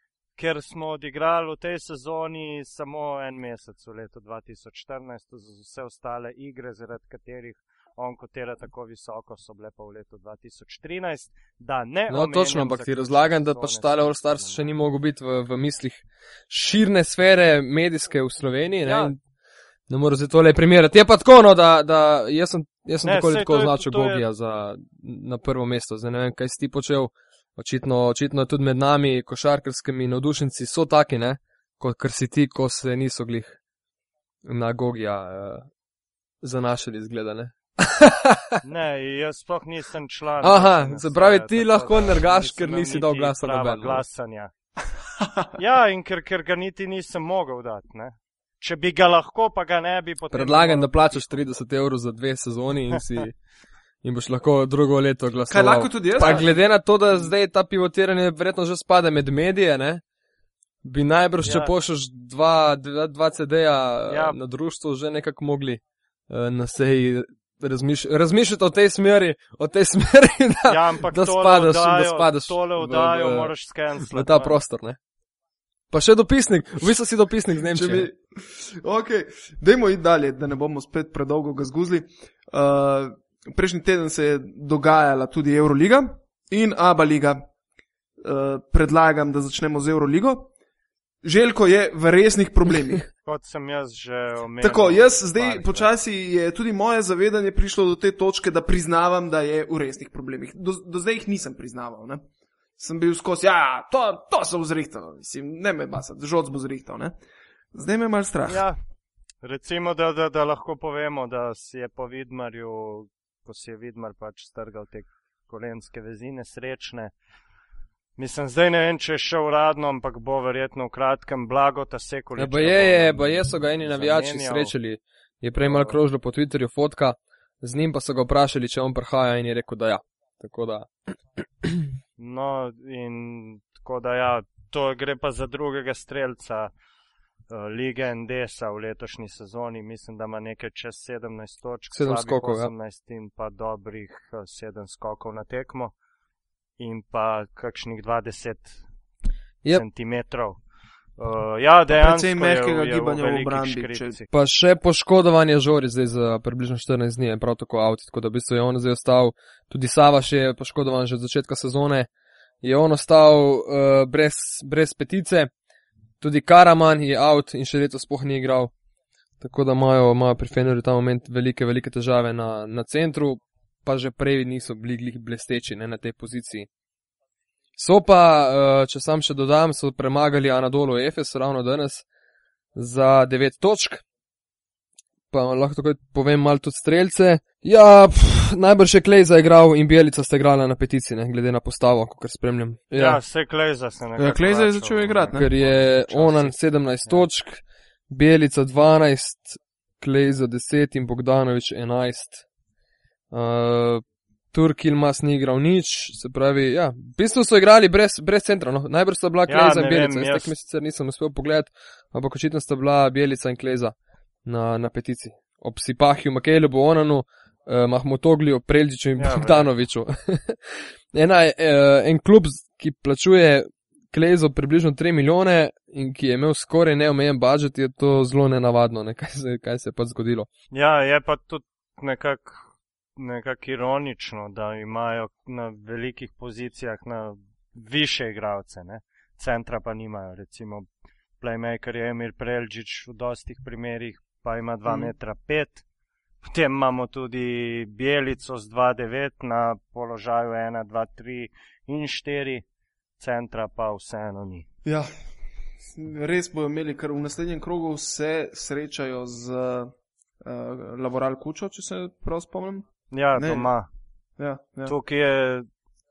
ker smo odigrali v tej sezoni samo en mesec v letu 2014, z vse ostale igre, zaradi katerih on kotira tako visoko, so bile pa v letu 2013. Da ne No, točno, ampak ti razlagam, da pač tale All Stars še ne. ni mogel biti v, v mislih širne sfere medijske v Sloveniji. Ne, Ja. in ne morem se tole primerjati. Je pa tako, no, da, da jaz sem, jaz sem Ne, tako ali tako je- označil to je- Gogija za, na prvo mesto. Zdaj ne vem, kaj si ti počel. Očitno, očitno tudi med nami, košarkarskimi navdušenci, so taki, ne, kot kar si ti, ko se niso glih na Gogija eh, zanašali, zgleda. Ne. Ne, jaz sploh nisem član. Aha, se pravi, ti lahko nergaš, ker nisi dal glasa prava nobenemu. glasanja. Ja, in ker, ker ga niti nisem mogel dati. Ne? Če bi ga lahko, pa ga ne bi potem. Predlagam, da plačaš biti. 30 evrov za dve sezoni in, si, in boš lahko drugo leto glasoval. Kaj lahko tudi jaz? Pa glede na to, da zdaj ta pivotiranje verjetno že spada med medije, ne? bi najbrž, če Ja. pošljaš dva, dva, dva CD-ja Ja. na društvo, že nekako mogli eh, na seji razmiš razmišljati o tej smeri, o tej smeri da, Ja, ampak da spadaš- da oddajo- spadaš Tole v- oddajo v- moraš skenslati. v ta prostor. Ne? Pa še dopisnik, v bistvu si dopisnik z Če Nemčije. bi... Okay. Dajmo iti dalje, da ne bomo spet predolgo ga zguzli. Uh, prejšnji teden se je dogajala tudi Euroliga in Aba liga. Uh, predlagam, da začnemo z Euroligo. Željko je v resnih problemih. kot sem jaz že omenil. Tako, jaz zdaj parkrat. počasi je tudi moje zavedanje prišlo do te točke, da priznavam, da je v resnih problemih. Do, do zdaj jih nisem priznaval. Ne? Sem bil skozi, ja, to, to sem zrihtal, mislim, ne me basa, žoc bo zrihtal. Ne? Zdaj me je mal strah. Ja, recimo, da, da, da lahko povemo, da si je po Vidmarju, ko si je Vidmar pač strgal te kolenske vezine srečne. Mislim, zdaj ne vem, če je še uradno, ampak bo verjetno v kratkem blago ta sekul. Ja, ba je, je, ba je so ga eni navijači zamenjal. srečali. Je prej malo krožilo po Twitterju fotka, z njim pa so ga vprašali, če on prihaja in je rekel, da ja. Tako da, No, in tako da ja, to gre pa za drugega streljca uh, lige NDS-a v letošnji sezoni. Mislim, da ima nekaj čez 17 točk, Sedem slabih skokov, ja. 18 in pa dobrih uh, 7 skokov na tekmo in pa kakšnih 20 Jep. centimetrov. Uh, ja, dejansko je, mehkega je gibanja v veliki obrambi, škripci. pa še poškodovan je Žori zdaj za približno 14 dni, je prav tako avt, tako da v bistvu je on zdaj ostal, tudi Sava še je poškodovan že od začetka sezone, je on ostal uh, brez, brez petice, tudi Karaman je avt in še letos spoh ni igral. Tako da imajo, imajo pri Fenerju ta moment velike, velike težave na, na centru, pa že prej niso bili glih blesteči ne, na tej poziciji. So pa, eh, če sam še dodam, so premagali Anadolu Efes ravno danes za 9 točk. Pa lahko takoj povem malo tudi streljce. Ja, pff, najbrž je Klej zaigral in Bielica sta igrala na petici, ne, glede na postavo, kot spremljam. Ja, vse Klejza se nekako. Ja, Klejza je začel igrati, ne? ker je. Onan 17 točk, Bielica 12, Klej za 10 in Bogdanovič 11. Uh, Turk Ilmas ni igral nič, se pravi, ja, v bistvu so igrali brez, brez centra, no, najbrž sta bila Ja, Kleza ne in Bielica, vem, jaz tekme sicer nisem uspel pogledati, ampak očitno sta bila Bielica in Kleza na, na petici. Ob Sipahiju, Makelebu, Onanu, uh, Mahmutogliju, Preldžiču in Ja, ja, Bogdanoviču. Ena, uh, en klub, ki plačuje Klezo približno 3 milijone in ki je imel skoraj neomejen budžet, je to zelo nenavadno, ne, kaj, se, kaj se je pa zgodilo. Ja, je pa tudi nekako nekak ironično, da imajo na velikih pozicijah na više igralce, ne? centra pa nimajo. Recimo, playmaker je Emir Prelžič v dostih primerih, pa ima 2 Mm. metra 5. Potem imamo tudi Bielico z 2,9 na položaju 1, 2, 3 in 4, centra pa vseeno ni. Ja, res bojo imeli, ker v naslednjem krogu se srečajo z uh, Laboral Kučo, če se prav spomnim. Ja, Ne. doma. Ja, ja. Tukaj je,